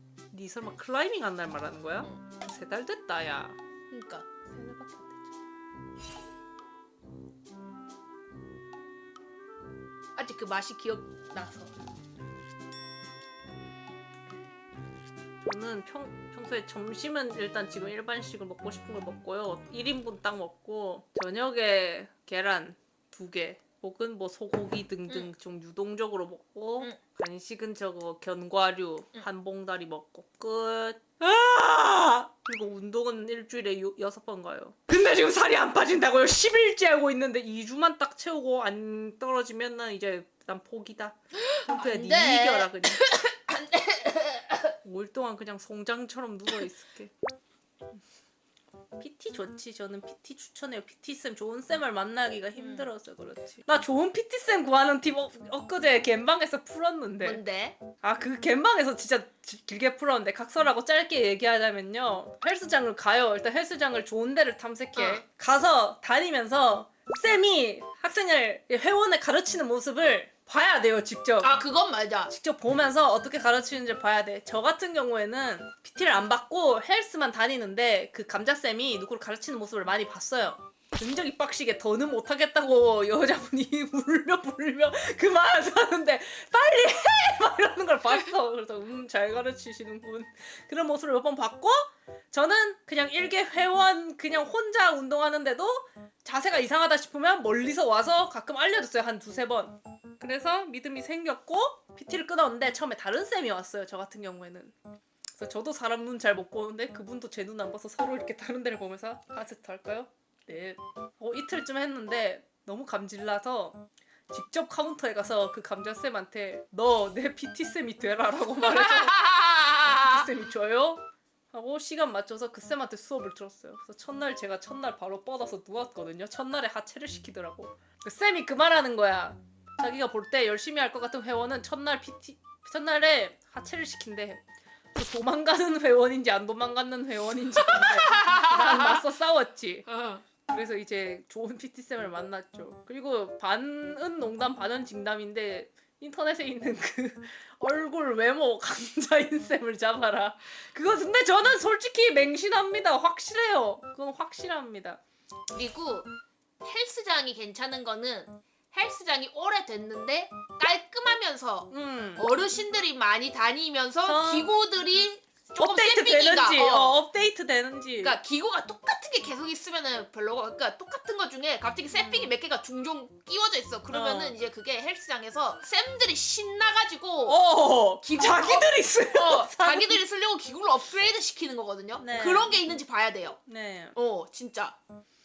니 설마 클라이밍 한 날 말하는 거야? 응. 세달 됐다 야 그러니까 맛이 기억나서. 저는 평, 평소에 점심은 일단 지금 일반식을 먹고 싶은 걸 먹고요 1인분 딱 먹고 저녁에 계란 두개 혹은 뭐 소고기 등등 응. 좀 유동적으로 먹고 응. 간식은 저거 견과류 응. 한 봉다리 먹고 끝 아! 그리고 운동은 일주일에 유, 여섯 번 가요 근데 지금 살이 안 빠진다고요 10일째 하고 있는데 2주만 딱 채우고 안 떨어지면 난 이제 난 포기다 그냥 안니 돼. 이겨라 그냥 5일 동안 그냥 송장처럼 누워 있을게. PT 좋지. 저는 PT 추천해요. PT 쌤 좋은 쌤을 만나기가 힘들어서 그렇지. 나 좋은 PT 쌤 구하는 팁 어, 엊그제 갬방에서 풀었는데. 뭔데? 아그 갬방에서 진짜 지- 길게 풀었는데 각설하고 짧게 얘기하자면요. 헬스장을 가요. 일단 헬스장을 좋은 데를 탐색해. 어. 가서 다니면서 쌤이 학생을 회원을 가르치는 모습을 봐야 돼요. 직접. 아 그건 맞아. 직접 보면서 어떻게 가르치는지 봐야 돼. 저 같은 경우에는 PT를 안 받고 헬스만 다니는데 그 감자쌤이 누구를 가르치는 모습을 많이 봤어요. 굉장히 빡시게 더는 못하겠다고 여자분이 울며 불며 그만하자는데 빨리 해! 막 이러는 걸 봤어. 그래서 음 잘 가르치시는군. 그런 모습을 몇 번 봤고 저는 그냥 일개 회원 그냥 혼자 운동하는데도 자세가 이상하다 싶으면 멀리서 와서 가끔 알려줬어요. 한 두세 번. 그래서 믿음이 생겼고 PT를 끊었는데 처음에 다른 쌤이 왔어요. 저 같은 경우에는. 그래서 저도 사람 눈 잘 못 보는데 그분도 제 눈 안 봐서 서로 이렇게 다른 데를 보면서 카세트 할까요? 네. 어, 이틀쯤 했는데 너무 감질나서 직접 카운터에 가서 그 감자 쌤한테 너 내 PT 쌤이 되라라고 말해서 PT 쌤이 줘요? 하고 시간 맞춰서 그 쌤한테 수업을 들었어요. 그래서 첫날 제가 첫날 바로 뻗어서 누웠거든요. 첫날에 하체를 시키더라고. 그 쌤이 그 말하는 거야. 자기가 볼 때 열심히 할 것 같은 회원은 첫날 PT 첫날에 하체를 시킨대. 그래서 도망가는 회원인지 안 도망가는 회원인지 난 맞서 싸웠지. 어. 그래서 이제 좋은 PT 쌤을 만났죠. 그리고 반은 농담 반은 진담인데 인터넷에 있는 그 얼굴 외모 감자인 쌤을 잡아라. 그거 근데 저는 솔직히 맹신합니다. 확실해요. 그건 확실합니다. 그리고 헬스장이 괜찮은 거는 헬스장이 오래됐는데 깔끔하면서 음. 어르신들이 많이 다니면서 어. 기구들이 조금 업데이트 되는지, 어. 어, 업데이트 되는지. 그러니까 기구가 똑같은 게 계속 있으면은 별로고 그러니까 똑같은 것 중에 갑자기 쌤빙이 몇 개가 종종 끼워져 있어. 그러면은 어. 이제 그게 헬스장에서 쌤들이 신나가지고 어 기구- 자기들이 쓰요. 어, 자기들이 쓰려고 기구를 업그레이드 시키는 거거든요. 네. 그런 게 있는지 봐야 돼요. 네. 어, 진짜.